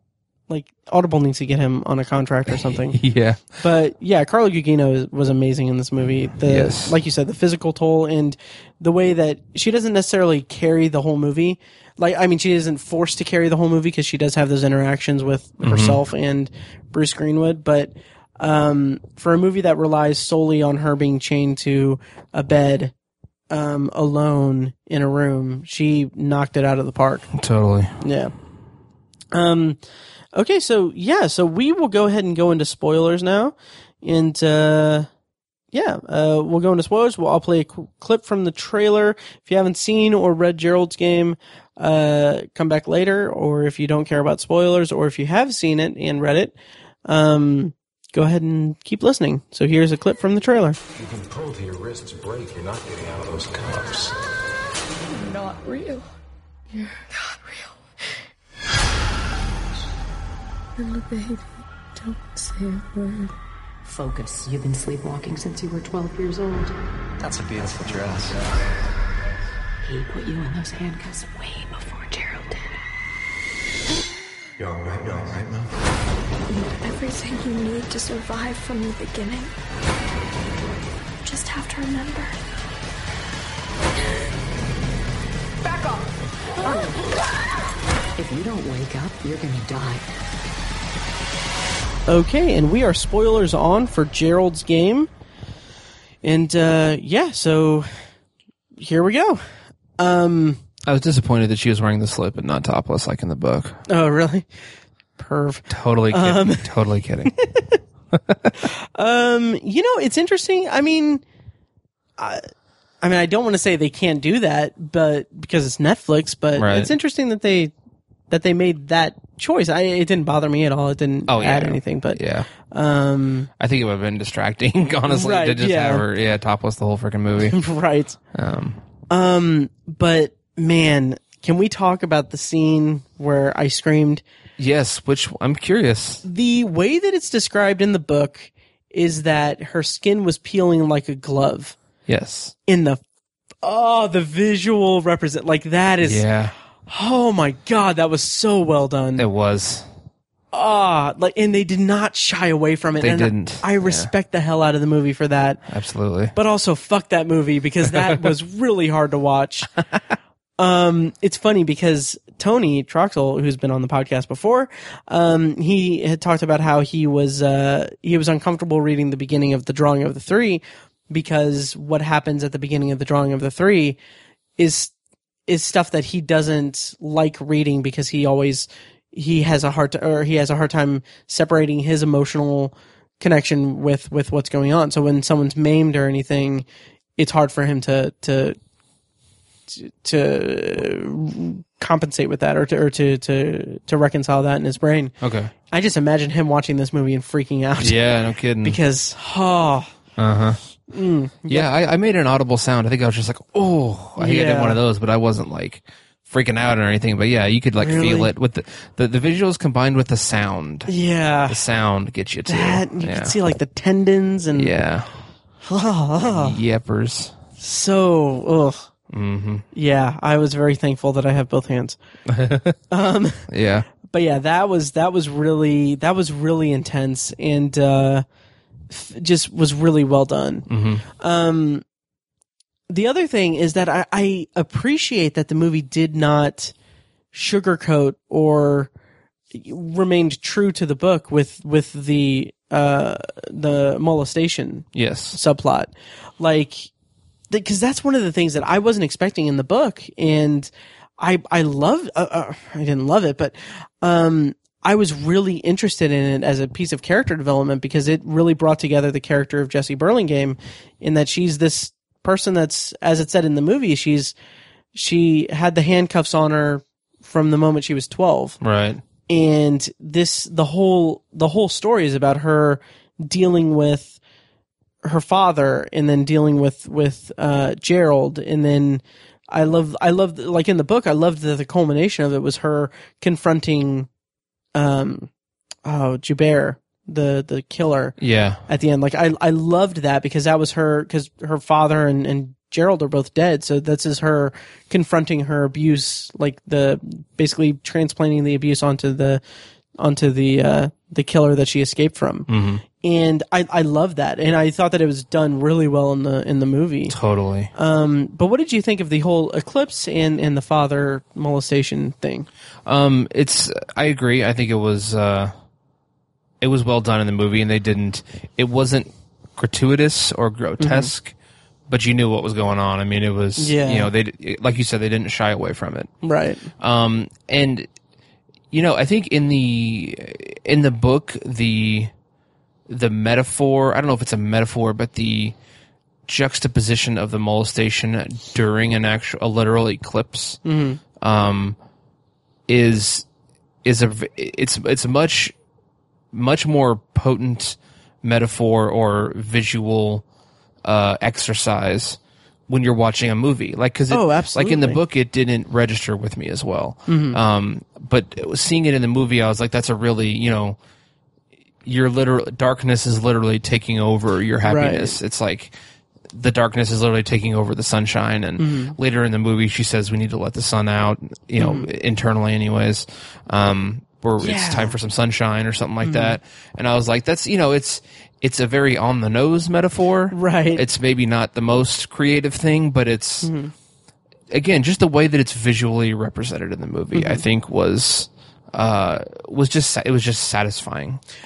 like Audible needs to get him on a contract or something. Yeah. But yeah, Carlo Gugino was amazing in this movie. The Yes. like you said, the physical toll and the way that she doesn't necessarily carry the whole movie. Like I mean, she isn't forced to carry the whole movie because she does have those interactions with herself and Bruce Greenwood. But um, for a movie that relies solely on her being chained to a bed um, alone in a room, she knocked it out of the park. Totally. Yeah. Um. Okay. So yeah. So we will go ahead and go into spoilers now, and uh, yeah, uh, we'll go into spoilers. We'll, I'll play a qu- clip from the trailer. If you haven't seen or read Gerald's game, uh, come back later. Or if you don't care about spoilers, or if you have seen it and read it, um, go ahead and keep listening. So here's a clip from the trailer. You can pull to your wrists break. You're not getting out of those cuffs. not real. You're not real. Little baby, don't say a word. Focus. You've been sleepwalking since you were 12 years old. That's a beautiful dress. He put you in those handcuffs way before Gerald did. You're all right, you're all right, Mom. Everything you need to survive from the beginning. You Just have to remember. If you don't wake up, you're gonna die. Okay, and we are spoilers on for Gerald's game. And uh yeah, so here we go. I was disappointed that she was wearing the slip and not topless like in the book. Oh, really? Perv. Totally kidding. Um, totally kidding. You know, it's interesting. I mean, I, I mean, I don't want to say they can't do that, but because it's Netflix, but Right. it's interesting that they that they made that choice. I it didn't bother me at all. It didn't Oh, yeah. add anything, but yeah. um I think it would have been distracting, honestly, Right, to just yeah. have her yeah, topless the whole freaking movie. right. Um, But man, can we talk about the scene where I screamed yes, which I'm curious. the way that it's described in the book is that her skin was peeling like a glove Yes. in the oh the visual represent like that is Yeah. oh my god that was so well done It was. ah like and they did not shy away from it They and didn't. i Yeah. respect the hell out of the movie for that Absolutely. but also fuck that movie because that was really hard to watch. um, it's funny because Tony Troxel, who's been on the podcast before, um, he had talked about how he was uh, he was uncomfortable reading the beginning of the drawing of the three because what happens at the beginning of the drawing of the three is is stuff that he doesn't like reading because he always he has a hard to, or he has a hard time separating his emotional connection with with what's going on. So when someone's maimed or anything, it's hard for him to to to- to compensate with that or to or to to to reconcile that in his brain. Okay. I just imagine him watching this movie and freaking out Yeah, no kidding. because oh yeah, I, I made an audible sound. I think I was just like, oh, I think I Yeah. did one of those, but I wasn't like freaking out or anything. But yeah, you could like feel Really? it with the, the the visuals combined with the sound. yeah. The sound gets you too. That and you yeah. can see like the tendons and yeah. Yeppers. so ugh. Yeah, I was very thankful that I have both hands. Yeah. but yeah, that was that was really that was really intense and uh, f- just was really well done. Um, the other thing is that I, I appreciate that the movie did not sugarcoat or remained true to the book with with the uh, the molestation Yes. subplot. Like, because that's one of the things that I wasn't expecting in the book, and I I love uh, uh, I didn't love it, but um I was really interested in it as a piece of character development because it really brought together the character of Jessie Burlingame in that she's this person that's as it said in the movie she's she had the handcuffs on her from the moment she was 12 Right. and this the whole the whole story is about her dealing with her father and then dealing with with uh, Gerald and then I love I love like in the book I loved that the culmination of it was her confronting um oh Joubert the the killer Yeah. at the end like I I loved that because that was her because her father and and Gerald are both dead so this is her confronting her abuse like the basically transplanting the abuse onto the onto the uh the killer that she escaped from Mhm. and I, I love that, and I thought that it was done really well in the in the movie. Totally. Um, but what did you think of the whole eclipse and and the father molestation thing? Um, it's. I agree. I think it was. Uh, it was well done in the movie, and they didn't. It wasn't gratuitous or grotesque, but you knew what was going on. I mean, it was. Yeah. You know, they d- like you said, they didn't shy away from it. Right. Um, and you know, I think in the in the book the the metaphor. I don't know if it's a metaphor, but the juxtaposition of the molestation during an actual a literal eclipse Mm-hmm. um, is is a v- it's it's much much more potent metaphor or visual uh, exercise when you're watching a movie like because Oh, like in the absolutely. Mm-hmm. book it didn't register with me as well um, but it was- seeing it in the movie i was like that's a really you know your literal darkness is literally taking over your happiness it's like the darkness is literally taking over the sunshine and later in the movie she says we need to let the sun out you know internally anyways um or it's time for some sunshine or something like that and i was like that's you know it's it's a very on the nose metaphor Right. it's maybe not the most creative thing but it's again just the way that it's visually represented in the movie i think was uh was just sa- it was just satisfying